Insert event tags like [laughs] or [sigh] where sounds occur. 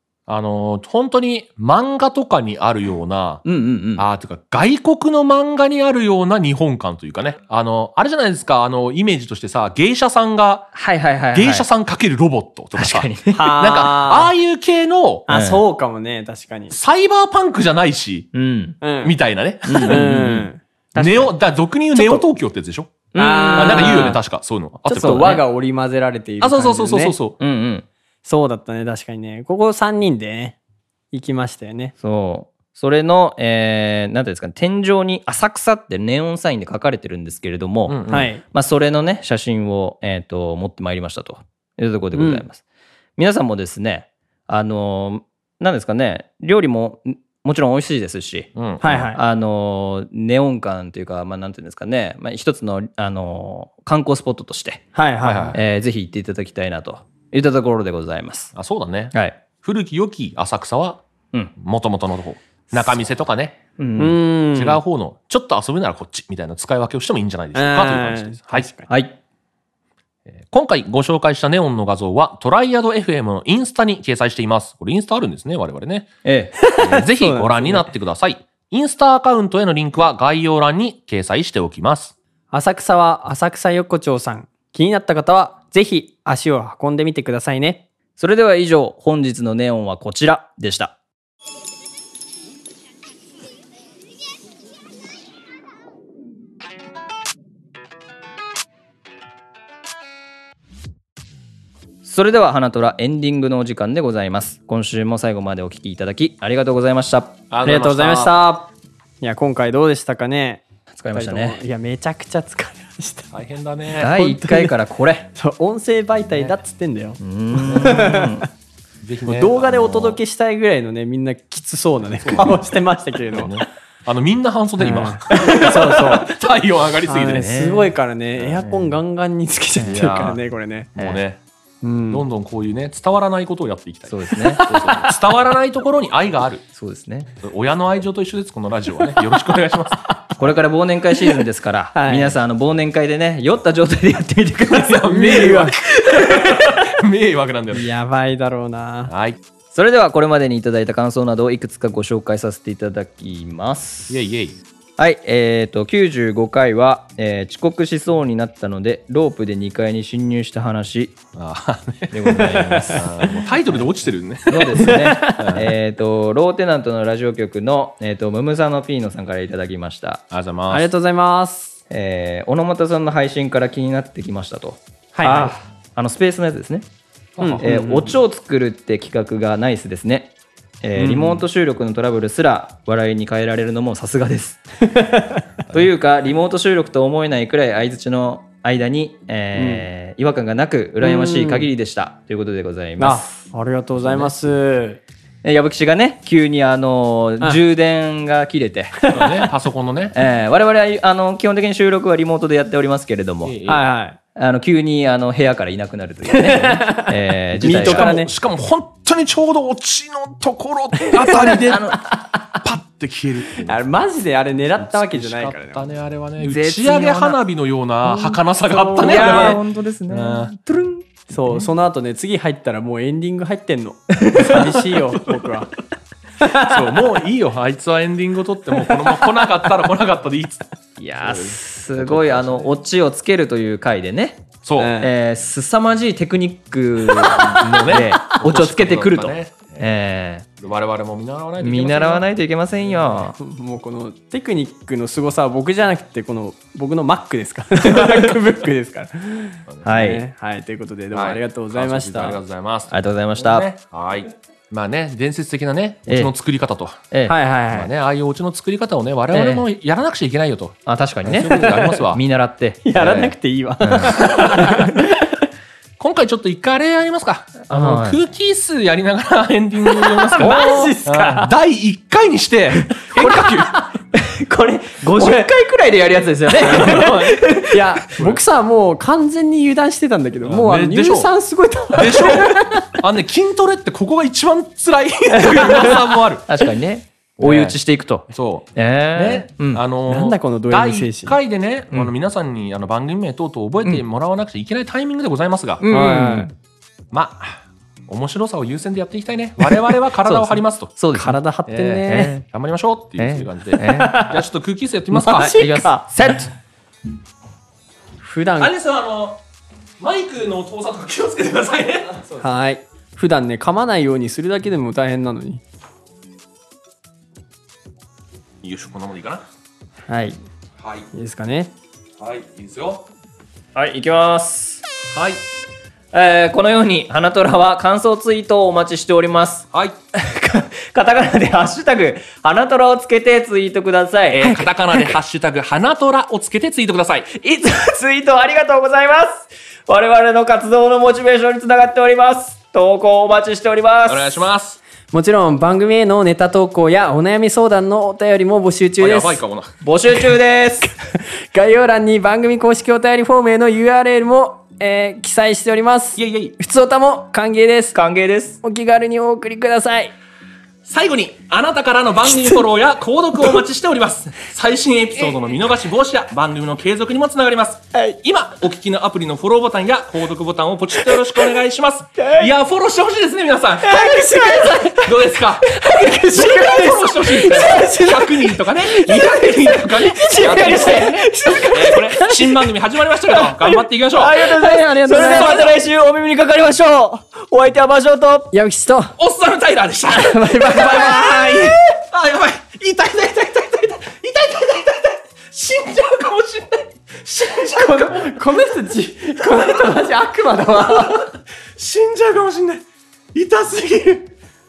あのー、本当に漫画とかにあるような、うんうんうん。ああ、てか、外国の漫画にあるような日本感というかね。あの、あれじゃないですか、あの、イメージとしてさ、芸者さんが、はいはいはい、はい。芸者さんかけるロボットとかさ、確かにね。[laughs] ななんか、ああいう系の、あ、うんそうかもね、確かに。サイバーパンクじゃないし、うん。うん。みたいなね。 [laughs] うん。ネオ、だ、俗に言うネオ東京ってやつでしょうんあーあなんか言うよね、確か。そういうの。あちょるっかとな輪が織り交ぜられているあ、感じ、そうね。そうそうそうそう。うんうん。そうだったね、確かにね。ここ3人でね、行きましたよね。そう。それの、えー、なんていうんですかね、天井に浅草ってネオンサインで書かれてるんですけれども、うんうんはい。まあ、それのね、写真を、えっ、と、持ってまいりましたというところでございます。皆さんもですね、あのーなんですかね、料理もんもちろん美味しいですし、うん。はいはい。あのーネオン感というか、まあ、なんていうんですかね、まあ、一つの、あのー観光スポットとして、はいはいはいははいい。えーぜひ行っていただきたいなといったところでございます。あ、そうだね。はい。古き良き浅草は、うん。元々のとこ。中店とかね、うんうん。違う方の、ちょっと遊ぶならこっち、みたいな使い分けをしてもいいんじゃないでしょうか、という感じです。はい。はい。今回ご紹介したネオンの画像は、トライアド FM のインスタに掲載しています。これインスタあるんですね、我々ね。ええ。えーぜひご覧になってください。インスタアカウントへのリンクは概要欄に掲載しておきます。浅草は浅草横丁さん。気になった方は、ぜひ足を運んでみてくださいね。それでは以上、本日のネオンはこちらでした。それでは花虎エンディングのお時間でございます。今週も最後までお聞きいただきありがとうございました。あありがとうございまし。た。いや、今回どうでしたかね。疲れました二人ともね。いや、めちゃくちゃ疲れました。大変だね。第1回からこれ。そう音声媒体だっつってんだよ。ぜひもねう動画でお届けしたいぐらいのね、みんなきつそうなね、顔してましたけれ [laughs] ども。あの、みんな半袖今。そうそう。体温上がりすぎてはいね。すごいからね、エアコンガンガンにつけちゃってるから [laughs] ね、これね。もうね、うんどんどんこういうね、伝わらないことをやっていきたい。そうです [laughs] ね。伝わらないところに愛がある。そうですね。親の愛情と一緒です、このラジオはね。よろしくお願いします。これから忘年会シーズンですから、はい皆さんあの忘年会でね酔った状態でやってみてくだ [laughs] さい迷惑。 [laughs] 迷惑なんだよね。やばいだろうな。はい。それではこれまでにいただいた感想などをいくつかご紹介させていただきますイェイイェイ。はいえー、と95回は、えー遅刻しそうになったのでロープで2階に侵入した話あーでねございますあーもうタイトルで落ちてるね。そうです [laughs] ねえーとローテナントのラジオ局の、えー、とムムサノピーノさんからいただきましたありがとうございあまりすが。とうございます。えー、小野又さんの配信から気になってきましたとはいはいあーあのスペースのやつですねうんえー、お茶を作るって企画がナイスですね、えーリモート収録のトラブルすら笑いに変えられるのもさすがです [laughs] というかリモート収録と思えないくらい相づちの間に、えー違和感がなく羨ましい限りでした、ということでございまあす、ありがとうございます。えー矢吹氏がね急にあのーうん充電が切れ [laughs] て、そうだねパソコンのね。えー我々はあの基本的に収録はリモートでやっておりますけれども、ええはいはい。あの急にあの部屋からいなくなるという [laughs] ね、えー事態ミートがからねしかも本当にちょうどオチのところあたりで、パッて消える [laughs] っていう。あれ、マジであれ狙ったわけじゃないから美しねか。ったね、あれはね。打絶ち妙な上げ花火のような儚さがあったね、いあれやーはね。本当ですねうん。トゥルンそう、その後ね、次入ったらもうエンディング入ってん [laughs] の。寂しいよ、僕は。そう、もういいよ。あいつはエンディングを取って、もうこのまま来なかったら来なかったでいいっつって。いやーすごいあのオチをつけるという回でね、そう。ええー、凄まじいテクニックのねオチをつけてくると、ねえ我々も見習わなーいといけませんよ見習わないといけませんよもうこのテクニックの凄さは僕じゃなくて、この僕の Mac です [laughs] から。MacBook ですから。はい、ねはい、ということで、どうもはいありがとうございまし感想あた。りがとうございます。ありがとうございました、ねはい。まあね、伝説的なね、オええチの作り方と。ええはいはいまはあい。ね、ああいうオチの作り方をね、我々もやらなくちゃいけないよと。あ確かにねそういうことがありますわ見習ってやらなくていいわ。今回ちょっと一回あれやりますか。あの、はい空気椅子やりながら [laughs] エンディングやりますか。マジっすかうん第一回にして、 [laughs] 変化球。これ50回くらいでやるやつですよね [laughs] いや、僕さ、もう完全に油断してたんだけど、もうあのねでし乳ょ酸すごい高いでしょ [laughs] あのね、筋トレってここが一番辛いっていう噂もある。確かにね追い打ちしていくと、 [laughs] そう。えねえうん、あのーなんだこのド M 精神第1回でね、あの皆さんにあの番組名等々覚えてもらわなくちゃいけないタイミングでございますが、はまあ、面白さを優先でやっていきたいね。我々は体を張りますと。そうい。ですね体張ってんえね。ー頑張りましょうっていうそういう感じえで。えじゃあちょっと空気椅子やってみますか。マはジいいきますかセット普あれ段、ですよ、あの、マイクの遠さとか気をつけてくださいね。はい。普段ね、噛まないようにするだけでも大変なのに。よいしょ、こんなもんでいいかな。はい。いはい。いですかね。はい、いいですよ。はいいきますはい。えーこのように花虎は感想ツイートをお待ちしております [laughs] はい。カタカナでハッシュタグ花虎をつけてツイートください、ええーカタカナでハッシュタグ、花虎をつけてツイートください。ーいつもツイートありがとうございます我々の活動のモチベーションにつながっております投稿お待ちしておりますお願いします。もちろん番組へのネタ投稿やお悩み相談のお便りも募集中あでやすばいかもな。募集中です [laughs] 概要欄に番組公式お便りフォームへの URL も、えー記載しておりますいやいやいや普通おたも歓迎です歓迎ですお気軽にお送りくだ [laughs] さい最後に、あなたからの番組フォローや購読をお待ちしております。最新エピソードの見逃し防止や番組の継続にもつながります。今、お聞きのアプリのフォローボタンや購読ボタンをポチッとよろしくお願いします。いや、フォローしてほしいですね、皆さん。どうですかフォローしてほしいですね。100人とかね、200人とかね、やったりして、ね。えーこれ、新番組始まりましたけど、頑張っていきましょう。りがとうございます、りがとうございますそれではまた来週お耳にかかりましょうお相手は場所と矢口とおっさんのタイラーでした。バイバイバイあ、やばい。痛い痛い痛い痛い痛い痛い痛い痛い痛い痛い痛い死んじゃうかもしれない。死んじゃうかも。この人じこの人マジ悪魔だわ死んじゃうかもしれない。痛すぎる。